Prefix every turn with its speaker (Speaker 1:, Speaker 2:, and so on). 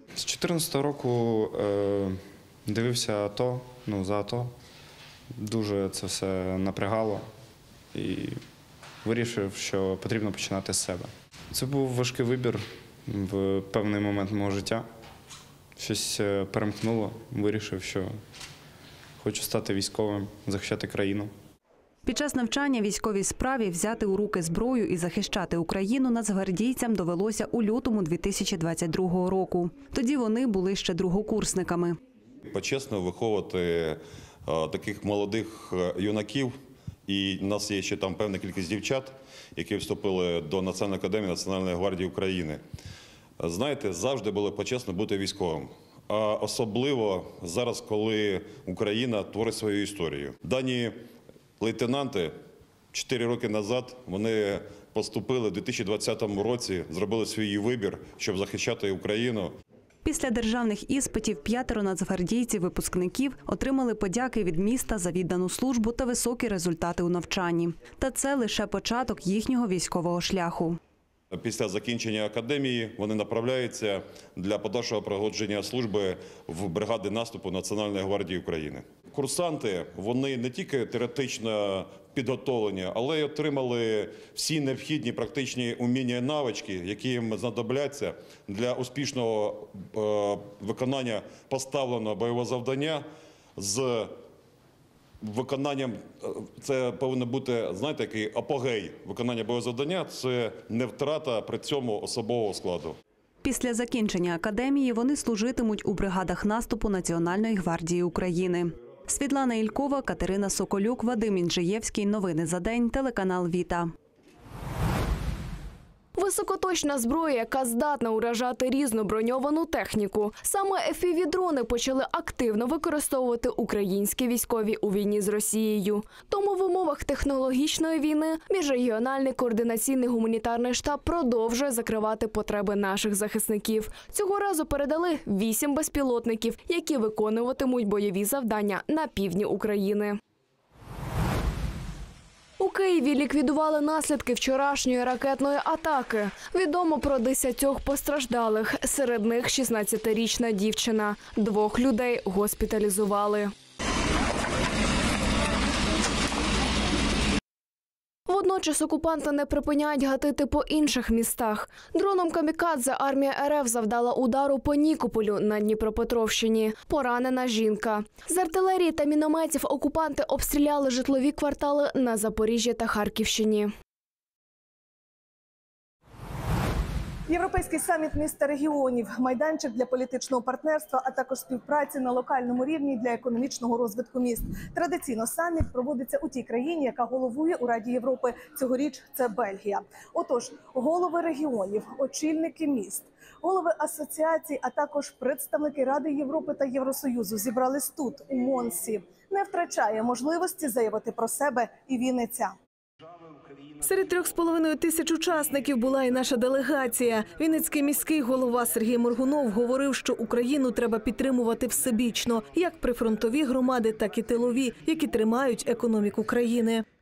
Speaker 1: З 14 року е, дивився АТО, ну за АТО. Дуже це все напрягало і вирішив, що потрібно починати з себе. Це був важкий вибір в певний момент мого життя. Щось е, перемкнуло, вирішив, що хочу стати військовим, захищати країну.
Speaker 2: Під час навчання військовій справі взяти у руки зброю і захищати Україну нацгвардійцям довелося у лютому 2022 року. Тоді вони були ще другокурсниками.
Speaker 3: почесно виховувати е, таких молодих е, юнаків. І в нас є ще там певна кількість дівчат, які вступили до Національної академії Національної гвардії України. Знаєте, завжди було почесно бути військовим. А особливо зараз, коли Україна творить свою історію. Дані лейтенанти 4 роки назад вони поступили в 2020 році, зробили свій вибір, щоб захищати Україну.
Speaker 2: Після державних іспитів п'ятеро нацгвардійців-випускників отримали подяки від міста за віддану службу та високі результати у навчанні. Та це лише початок їхнього військового шляху.
Speaker 3: Після закінчення академії вони направляються для подальшого проходження служби в бригади наступу Національної гвардії України. Курсанти вони не тільки теоретично підготовлені, але й отримали всі необхідні практичні уміння і навички, які їм знадобляться для успішного е, виконання поставленого бойового завдання з виконанням е, це повинно бути, знаєте, який апогей виконання бойового завдання це не втрата при цьому особового складу.
Speaker 2: Після закінчення академії вони служитимуть у бригадах наступу Національної гвардії України. Світлана Ількова, Катерина Соколюк, Вадим Інжиєвський. Новини за день. Телеканал Віта.
Speaker 4: Високоточна зброя, яка здатна уражати різну броньовану техніку. Саме FPV-дрони почали активно використовувати українські військові у війні з Росією. Тому в умовах технологічної війни міжрегіональний координаційний гуманітарний штаб продовжує закривати потреби наших захисників. Цього разу передали вісім безпілотників, які виконуватимуть бойові завдання на півдні України. У Києві ліквідували наслідки вчорашньої ракетної атаки. Відомо про десятьох постраждалих. Серед них 16-річна дівчина. Двох людей госпіталізували. Водночас окупанти не припиняють гатити по інших містах. Дроном камікадзе армія РФ завдала удару по Нікополю на Дніпропетровщині. Поранена жінка. З артилерії та мінометів окупанти обстріляли житлові квартали на Запоріжжі та Харківщині.
Speaker 5: Європейський саміт міста регіонів, майданчик для політичного партнерства, а також співпраці на локальному рівні для економічного розвитку міст. Традиційно саміт проводиться у тій країні, яка головує у Раді Європи. Цьогоріч це Бельгія. Отож, голови регіонів, очільники міст, голови асоціацій, а також представники Ради Європи та Євросоюзу зібрались тут, у Монсі. Не втрачає можливості заявити про себе і Вінниця.
Speaker 6: Серед трьох з половиною тисяч учасників була і наша делегація. Вінницький міський голова Сергій Моргунов говорив, що Україну треба підтримувати всебічно, як прифронтові громади, так і тилові, які тримають економіку країни.